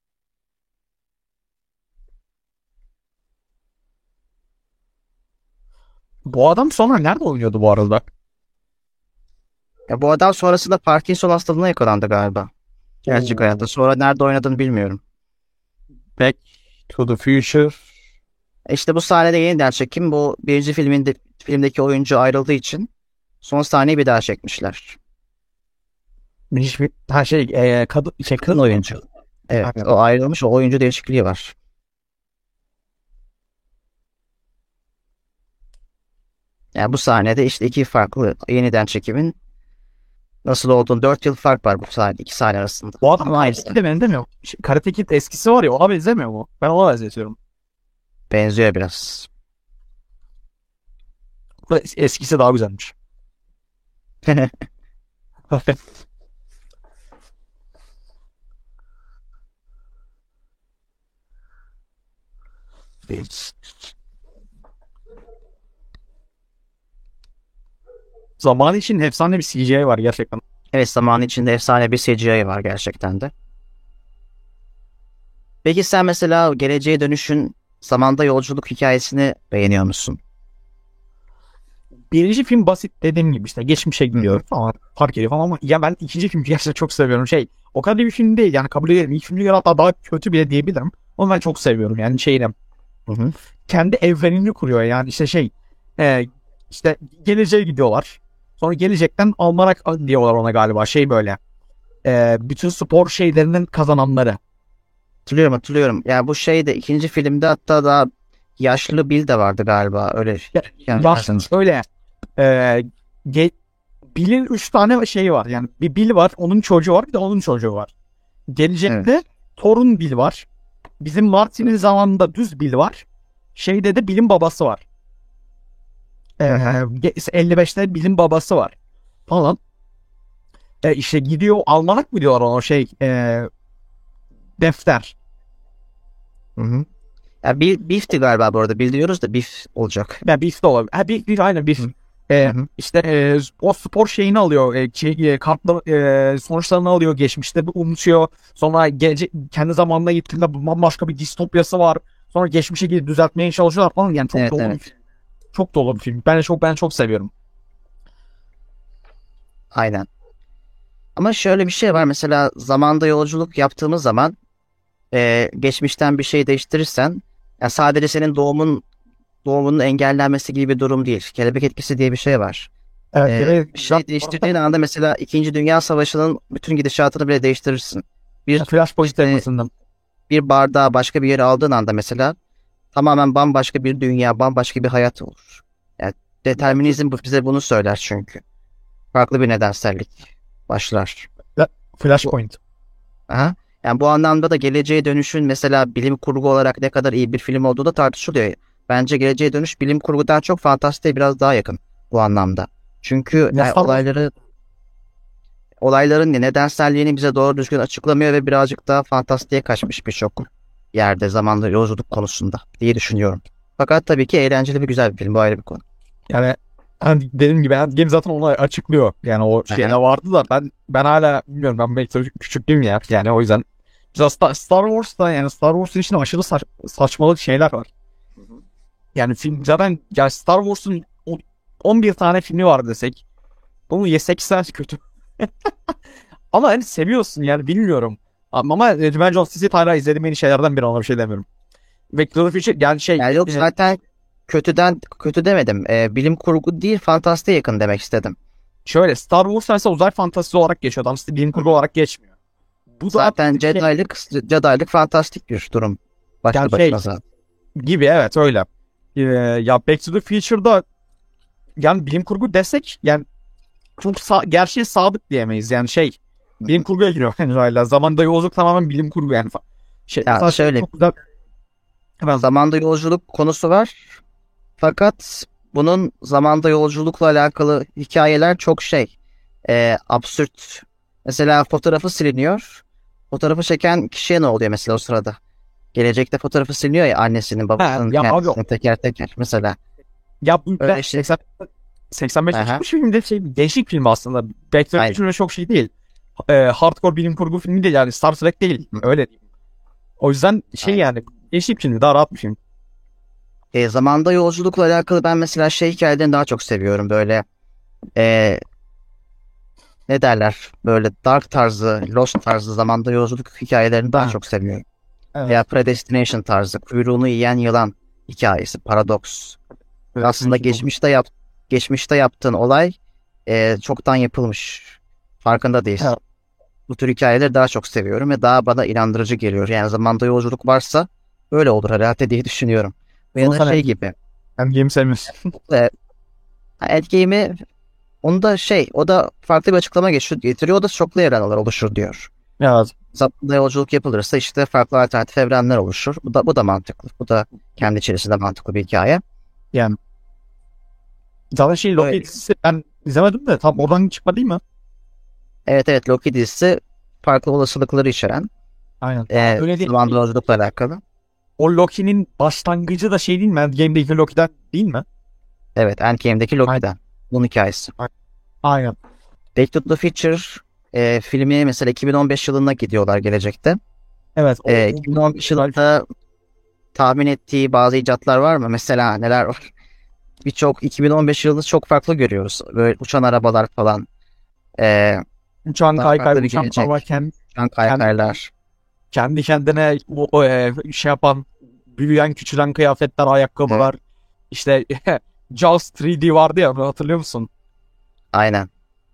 Bu adam sonra nerede oynuyordu bu arada? Ya bu adam sonrasında Parkinson hastalığına yakalandı galiba. Gerçek hayatta. Sonra nerede oynadığını bilmiyorum. Back to the Future. İşte bu sahnede yeniden çekim. Bu birinci filminde, filmdeki oyuncu ayrıldığı için son sahneyi bir daha çekmişler. Hiçbir her şey e, kadın şey kadın oyuncu. Evet, Aynen. o ayrılmış. O oyuncu değişikliği var. Yani bu sahnede işte iki farklı yeniden çekimin nasıl olduğunu 4 yıl fark var bu sahne iki sahne arasında. Bu adam aynısı de benzemiyor. Karate Kid eskisi var ya ona benzemiyor mu? Ben ona benzetiyorum. Benziyor biraz. Eskisi daha güzelmiş. Zaman için efsane bir CGI var gerçekten. Evet zaman içinde efsane bir CGI var gerçekten de. Peki sen mesela geleceğe dönüşün zamanda yolculuk hikayesini beğeniyor musun? Birinci film basit dediğim gibi işte geçmişe gidiyor falan fark ediyor falan ama ya ben ikinci film gerçekten çok seviyorum. Şey o kadar bir film değil yani kabul ederim. İlk göre hatta daha kötü bile diyebilirim. Ama ben çok seviyorum yani şeyini. Hı hı. Kendi evrenini kuruyor yani işte şey e, işte geleceğe gidiyorlar. Sonra gelecekten almarak diyorlar ona galiba şey böyle. E, bütün spor şeylerinin kazananları. Hatırlıyorum hatırlıyorum. Yani bu şey de ikinci filmde hatta daha yaşlı Bill de vardı galiba. Öyle. Yani yaşlı öyle. E, ge, Bill'in üç tane şeyi var. Yani bir Bill var. Onun çocuğu var. Bir de onun çocuğu var. Gelecekte evet. torun Bill var. Bizim Martin'in zamanında düz Bill var. Şeyde de Bill'in babası var. Ee, 55'te Bill'in babası var. Falan. E işte gidiyor almanak mı diyorlar ona şey e, defter. Hı hı. Ya bir beef'ti galiba bu arada. Bildiriyoruz da beef olacak. Ya beef de olabilir. Ha beef, beef aynen beef. Hı. E, hı hı. işte e, o spor şeyini alıyor. E, şey, e, kartla e, sonuçlarını alıyor geçmişte bir unutuyor. Sonra gelecek kendi zamanına gittiğinde bambaşka bir distopyası var. Sonra geçmişe gidip düzeltmeye çalışıyorlar falan. Yani çok evet, dolu evet. çok dolu bir film. Ben çok ben çok seviyorum. Aynen. Ama şöyle bir şey var. Mesela zamanda yolculuk yaptığımız zaman e, geçmişten bir şey değiştirirsen yani sadece senin doğumun doğumunun engellenmesi gibi bir durum değil. Kelebek etkisi diye bir şey var. Evet, ee, evet. Bir şey değiştirdiğin anda mesela 2. Dünya Savaşı'nın bütün gidişatını bile değiştirirsin. Bir Flashpoint temasından. Bir bardağı başka bir yere aldığın anda mesela tamamen bambaşka bir dünya, bambaşka bir hayat olur. Yani determinizm bize bunu söyler çünkü. Farklı bir nedensellik başlar. Flashpoint. Aha. Yani bu anlamda da geleceğe dönüşün mesela bilim kurgu olarak ne kadar iyi bir film olduğu da tartışılıyor. Bence geleceğe dönüş bilim kurgudan çok fantastiğe biraz daha yakın bu anlamda. Çünkü yani olayları olayların nedenselliğini bize doğru düzgün açıklamıyor ve birazcık daha fantastiğe kaçmış birçok yerde zamanlı yolculuk konusunda diye düşünüyorum. Fakat tabii ki eğlenceli ve güzel bir film bu ayrı bir konu. Yani hani dediğim gibi Endgame zaten onu açıklıyor. Yani o şey ne vardı da ben ben hala bilmiyorum ben belki küçüklüğüm ya. Yani o yüzden Star, Star Wars'ta yani Star Wars'un içinde aşırı saç, saçmalık şeyler var. Yani film zaten ya Star Wars'un 11 tane filmi var desek. Bunu yesek sen kötü. Ama hani seviyorsun yani bilmiyorum. Ama of Sith hala izlediğim en iyi şeylerden biri ona bir şey demiyorum. The Future yani şey Yani yok e, zaten kötüden kötü demedim. Ee, bilim kurgu değil fantastiğe yakın demek istedim. şöyle Star Wars mesela uzay fantazisi olarak geçiyor. Adam bilim kurgu olarak geçmiyor. Bu da Zaten şey Jedi'lik fantastik bir durum. Başlı Yani başına şey- zaten. gibi evet öyle. Ee, ya Back to the Future'da yani bilim kurgu desek yani çok sa- gerçeğe sadık diyemeyiz. Yani şey bilim kurguya giriyor yani hala. Zamanda yolculuk tamamen bilim kurgu yani. Şey, Ya şöyle- çok güzel Hemen Zamanda yolculuk konusu var. Fakat bunun zamanda yolculukla alakalı hikayeler çok şey. e, absürt. Mesela fotoğrafı siliniyor. Fotoğrafı çeken kişiye ne oluyor mesela o sırada? Gelecekte fotoğrafı siliniyor ya annesinin, babasının, ya abi teker teker mesela. Ya bu Öyle ben şey. 80 85 Aha. çıkmış filmde şey değişik film aslında. Back to. Future çok şey değil. Ee, hardcore bilim kurgu filmi değil yani Star Trek değil. Öyle diyeyim. O yüzden şey Aynen. yani değişik film daha rahat bir film. E, zamanda yolculukla alakalı ben mesela şey hikayelerini daha çok seviyorum. Böyle e, ne derler? Böyle dark tarzı, Lost tarzı zamanda yolculuk hikayelerini daha Ha. çok seviyorum. Evet. Veya Predestination tarzı, kuyruğunu yiyen yılan hikayesi, paradoks. Aslında geçmişte yap geçmişte yaptığın olay e, çoktan yapılmış. Farkında değilsin. Evet. Bu tür hikayeleri daha çok seviyorum ve daha bana inandırıcı geliyor. Yani zamanda yolculuk varsa öyle olur herhalde diye düşünüyorum. Veya da şey gibi. Hem game sevmiyorsun. Ha, Endgame'i onu da şey o da farklı bir açıklama geçiyor, getiriyor. O da çoklu evrenler oluşur diyor. evet. Zamanda yolculuk yapılırsa işte farklı alternatif evrenler oluşur. Bu da bu da mantıklı. Bu da kendi içerisinde mantıklı bir hikaye. Yani. Zaten şey Loki dizisi ben izlemedim de tam oradan çıkma değil mi? Evet evet Loki dizisi farklı olasılıkları içeren Aynen. e, Öyle değil. zamanda yolculukla alakalı. O Loki'nin başlangıcı da şey değil mi? Endgame'deki Loki'den değil mi? Evet Endgame'deki Loki'den. Bunun hikayesi. Aynen. Back to the Future e, filmi mesela 2015 yılına gidiyorlar gelecekte. Evet. o- E, o- 2015 yılında tahmin ettiği bazı icatlar var mı? Mesela neler var? Birçok 2015 yılını çok farklı görüyoruz. Böyle uçan arabalar falan. E, uçan kaykay, uçan hava kendi, uçan kaykaylar. kendi kendine o, o, e, şey yapan büyüyen küçülen kıyafetler, ayakkabılar. İşte Jaws 3D vardı ya hatırlıyor musun? Aynen.